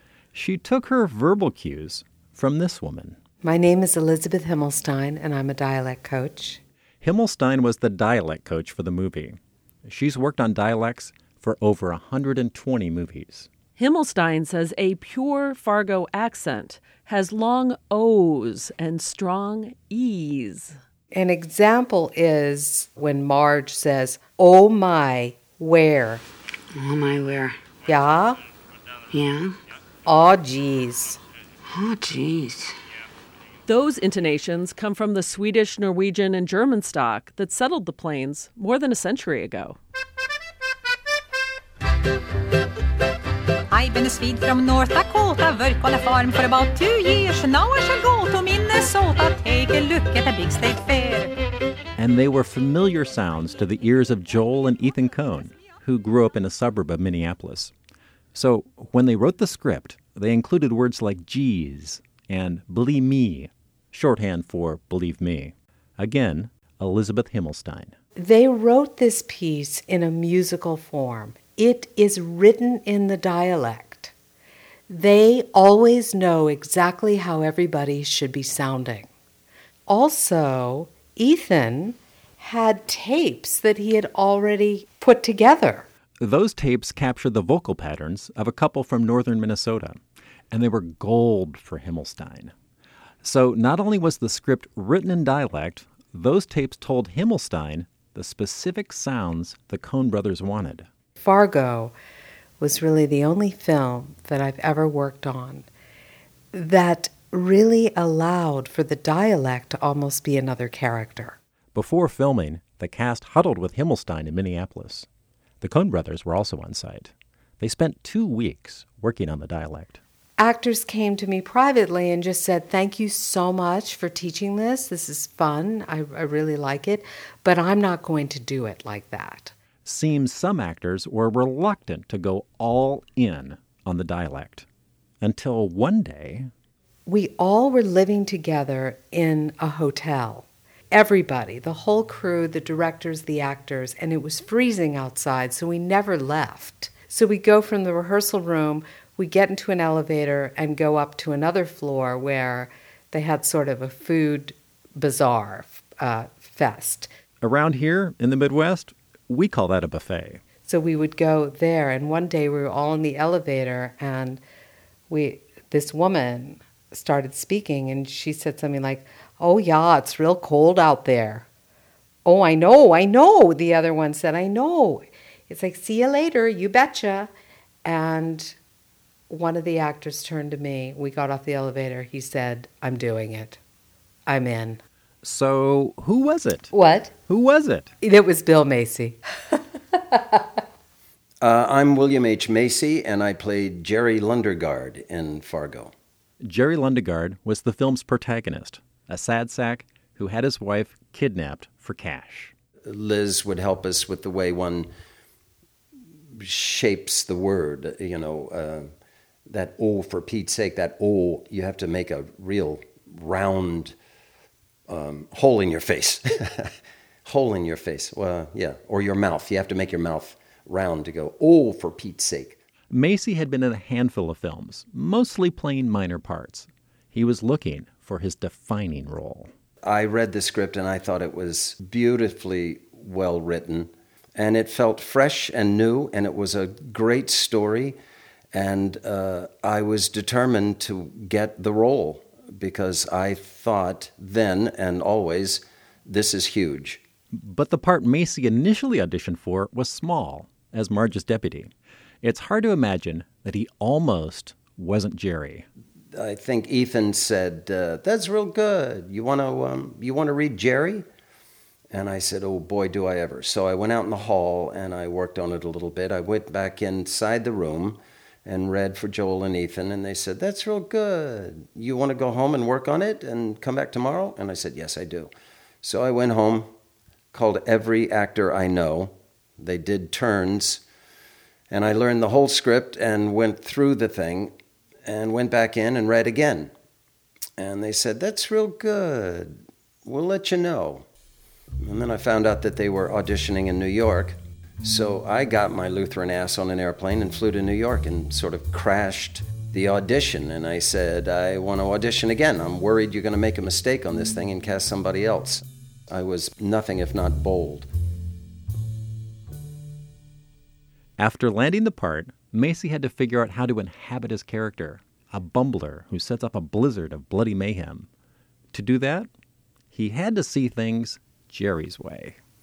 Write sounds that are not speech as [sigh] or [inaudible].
She took her verbal cues from this woman. My name is Elizabeth Himmelstein, and I'm a dialect coach. Himmelstein was the dialect coach for the movie. She's worked on dialects for over 120 movies. Himmelstein says a pure Fargo accent has long O's and strong E's. An example is when Marge says, Oh my, where? Oh my, where? Yeah? Yeah? Oh, geez. Oh, jeez. Those intonations come from the Swedish, Norwegian, and German stock that settled the plains more than a century ago. I've been a Swede from North Dakota, work on a farm for about two years. Now I shall go to Minnesota, take a look at the big state fair. And they were familiar sounds to the ears of Joel and Ethan Coen, who grew up in a suburb of Minneapolis. So when they wrote the script, they included words like geez and believe me, shorthand for believe me. Again, Elizabeth Himmelstein. They wrote this piece in a musical form. It is written in the dialect. They always know exactly how everybody should be sounding. Also, Ethan had tapes that he had already put together. Those tapes captured the vocal patterns of a couple from northern Minnesota, and they were gold for Himmelstein. So not only was the script written in dialect, those tapes told Himmelstein the specific sounds the Coen brothers wanted. Fargo was really the only film that I've ever worked on that really allowed for the dialect to almost be another character. Before filming, the cast huddled with Himmelstein in Minneapolis. The Coen brothers were also on site. They spent two weeks working on the dialect. Actors came to me privately and just said, Thank you so much for teaching this. This is fun. I, I really like it, but I'm not going to do it like that. Seems some actors were reluctant to go all in on the dialect. Until one day, We all were living together in a hotel. Everybody, the whole crew, the directors, the actors, and it was freezing outside, so we never left. So we go from the rehearsal room, we get into an elevator, and go up to another floor where they had sort of a food bazaar uh, fest. around here in the Midwest, we call that a buffet. So we would go there, and one day we were all in the elevator, and we this woman started speaking, and she said something like, "Oh yeah, it's real cold out there." Oh, I know, I know. The other one said, "I know, It's like, see you later, you betcha. And one of the actors turned to me. We got off the elevator. He said, I'm doing it. I'm in. So, who was it? What? Who was it? It was Bill Macy. [laughs] Uh, I'm William H. Macy, and I played Jerry Lundegaard in Fargo. Jerry Lundegaard was the film's protagonist, a sad sack who had his wife kidnapped for cash. Liz would help us with the way one shapes the word, you know, uh, that O, for Pete's sake, that O, you have to make a real round um, hole in your face. [laughs] hole in your face. Well, yeah, or your mouth. You have to make your mouth round to go, oh, for Pete's sake. Macy had been in a handful of films, mostly playing minor parts. He was looking for his defining role. I read the script and I thought it was beautifully well written, and it felt fresh and new, and it was a great story. And uh, I was determined to get the role because I thought then and always, this is huge. But the part Macy initially auditioned for was small, as Marge's deputy. It's hard to imagine that he almost wasn't Jerry. I think Ethan said, uh, "That's real good. You want to um, you want to read Jerry?" And I said, "Oh boy, do I ever!" So I went out in the hall and I worked on it a little bit. I went back inside the room and read for Joel and Ethan, and they said, "That's real good. You want to go home and work on it and come back tomorrow?" And I said, "Yes, I do." So I went home, called every actor I know. They did turns, and I learned the whole script and went through the thing and went back in and read again. And they said, That's real good. We'll let you know. And then I found out that they were auditioning in New York. So I got my Lutheran ass on an airplane and flew to New York and sort of crashed the audition. And I said, I want to audition again. I'm worried you're going to make a mistake on this thing and cast somebody else. I was nothing if not bold. After landing the part, Macy had to figure out how to inhabit his character, a bumbler who sets up a blizzard of bloody mayhem. To do that, he had to see things Jerry's way.